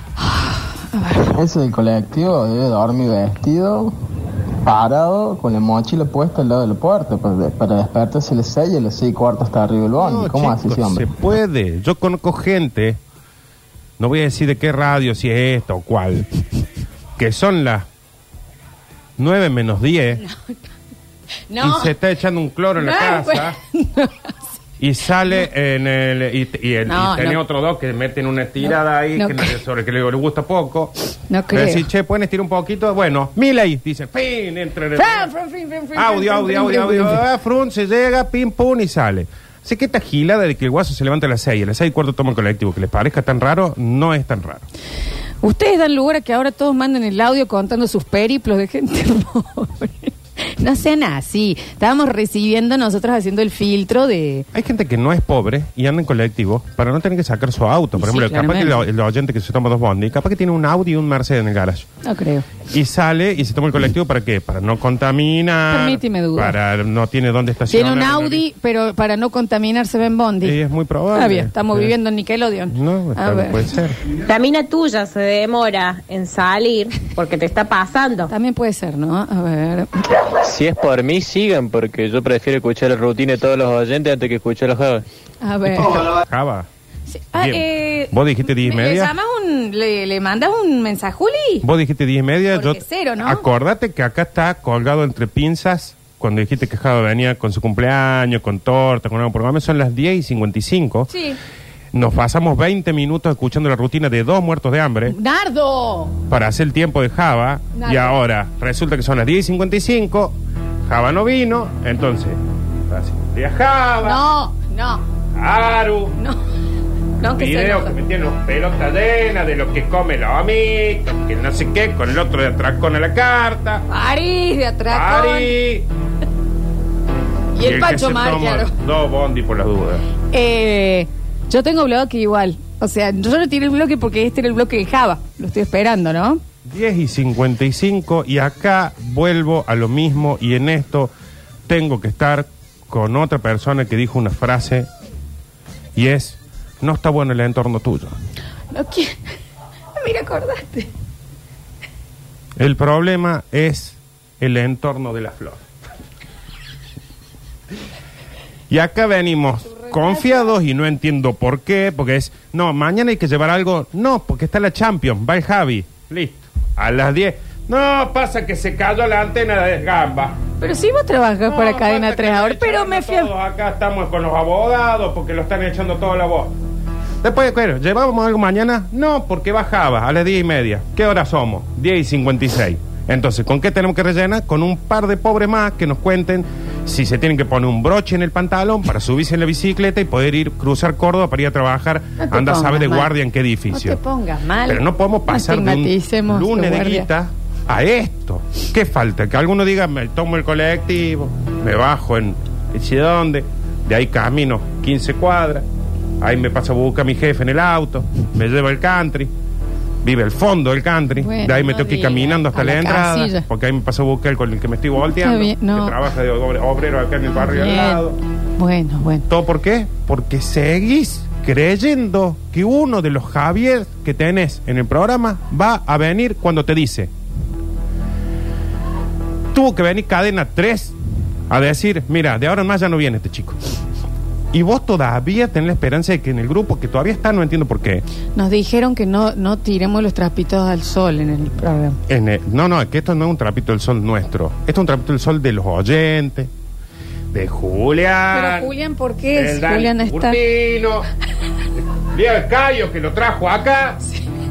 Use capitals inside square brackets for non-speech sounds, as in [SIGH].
Ese del colectivo debe dormir vestido, parado, con la mochila puesta al lado pues, de la puerta. Para, para despertarse a las seis y a las seis y cuarto está arriba el bondi. No, ¿Cómo hace chicos, ese hombre? Se puede. Yo conozco gente, no voy a decir de qué radio, si es esta o cuál, que son las 9 menos 10 No. y se está echando un cloro en la No, pues, casa y sale en el. Y, y el- y No, tenés no. otros dos que meten una estirada ahí no que creo. no- sobre que le, le gusta poco. No creo. Decís, che, pueden estirar un poquito. Bueno, Miley dice, fin, entre [LAUGHS] el. Fran, fran, fran, fran, fran, Audio, fran, fran, audio, audio, fran, audio. fran, fran. Ah, Frun se llega, pim, pum y sale. Así que esta gilada de que el guaso se levanta a las 6 y a las 6 y cuarto toma el colectivo, que les parezca tan raro, no es tan raro. Ustedes dan lugar a que ahora todos manden el audio contando sus periplos de gente [LAUGHS] pobre. No sean así. Estábamos recibiendo nosotros haciendo el filtro de. Hay gente que no es pobre y anda en colectivo para no tener que sacar su auto. Por Sí, ejemplo, capaz que claramente. el, el oyente que se toma dos bondi, capaz que tiene un Audi y un Mercedes en el garage. No creo. Y sale y se toma el colectivo para qué? Para no contaminar. Permíteme dudar. Para no tiene dónde Tiene estacionar. un Audi, pero para no contaminar se ve en Bondi. Y es muy probable. Está bien, estamos Sí. viviendo en Nickelodeon. No, A ver. puede ser. La mina tuya se demora en salir porque te está pasando. También puede ser, ¿no? A ver. Si es por mí, sigan, porque yo prefiero escuchar la rutina de todos los oyentes antes que escuchar los juegos. A ver. Java. Ah, Bien. eh, Vos dijiste 10 y ¿Le media. llamas un. Le, le mandas un mensaje, Juli? Vos dijiste 10 y media. Porque yo- cero, ¿no? Acordate que acá está colgado entre pinzas. Cuando dijiste que Java venía con su cumpleaños, con torta, con algo por el momento, son las 10 y 55. Sí. Nos pasamos 20 minutos escuchando la rutina de dos muertos de hambre ¡Nardo! para hacer el tiempo de Java. Dale. Y ahora resulta que son las 10 y 55. Java no vino. Entonces, así, viajaba. No, no. Aru. No. No, que se Video enoja. que me tiene una pelota llena de lo que come la amita, que no sé qué, con el otro de atracón a la carta. París de atracón. Ari. Y el que Pacho se Mar, toma claro. Dos bondi por las dudas. Eh, yo tengo bloque igual. O sea, yo no tiré el bloque porque este era el bloque de Java. Lo estoy esperando, ¿no? 10 y 55 y acá vuelvo a lo mismo y en esto tengo que estar con otra persona que dijo una frase y es, no está bueno el entorno tuyo. No quiero. [LAUGHS] Mira, acordaste. El problema es el entorno de la flor. Y acá venimos confiados y no entiendo por qué, porque es, no, mañana hay que llevar algo, no, porque está la Champions, va el Javi, listo, a las 10. No, pasa que se cayó la antena de gamba. Pero si vos trabajás para cadena 3 ahora, pero me fui a... Todos acá estamos con los abogados porque lo están echando toda la voz. Después, bueno, ¿llevábamos algo mañana? No, porque bajaba a las 10 y media. ¿Qué hora somos? 10 y 56. Entonces, ¿con qué tenemos que rellenar? Con un par de pobres más que nos cuenten si se tienen que poner un broche en el pantalón para subirse en la bicicleta y poder ir cruzar Córdoba para ir a trabajar. No te Anda, sabe pongas de mal. guardia en qué No edificio. te pongas mal. Pero no podemos pasar de estigmaticemos un lunes la de guardia. guita a esto. ¿Qué falta? Que alguno diga, me tomo el colectivo, me bajo en en sé dónde, de ahí camino 15 cuadras, ahí me pasa a buscar a mi jefe en el auto, me lleva el country, vive el fondo del country, Bueno, de ahí me no tengo que ir diga, caminando hasta a la, la entrada, casilla. porque ahí me pasa a buscar con el que me estoy volteando, Está bien, no. que trabaja de obre- obrero acá en el barrio al Bien. lado. Bueno, bueno. ¿Todo por qué? Porque seguís creyendo que uno de los Javier que tenés en el programa va a venir cuando te dice. Tuvo que venir cadena 3 a decir, mira, de ahora en más ya no viene este chico. Y vos todavía tenés la esperanza de que en el grupo que todavía está, no entiendo por qué. Nos dijeron que no, no tiremos los trapitos al sol en el programa. En el- no, no, es que esto no es un trapito del sol nuestro. Esto es un trapito del sol de los oyentes, de Julián. Pero Julián, ¿por qué El si Dan Julián está...? Urbino, Diego Cayo que lo trajo acá.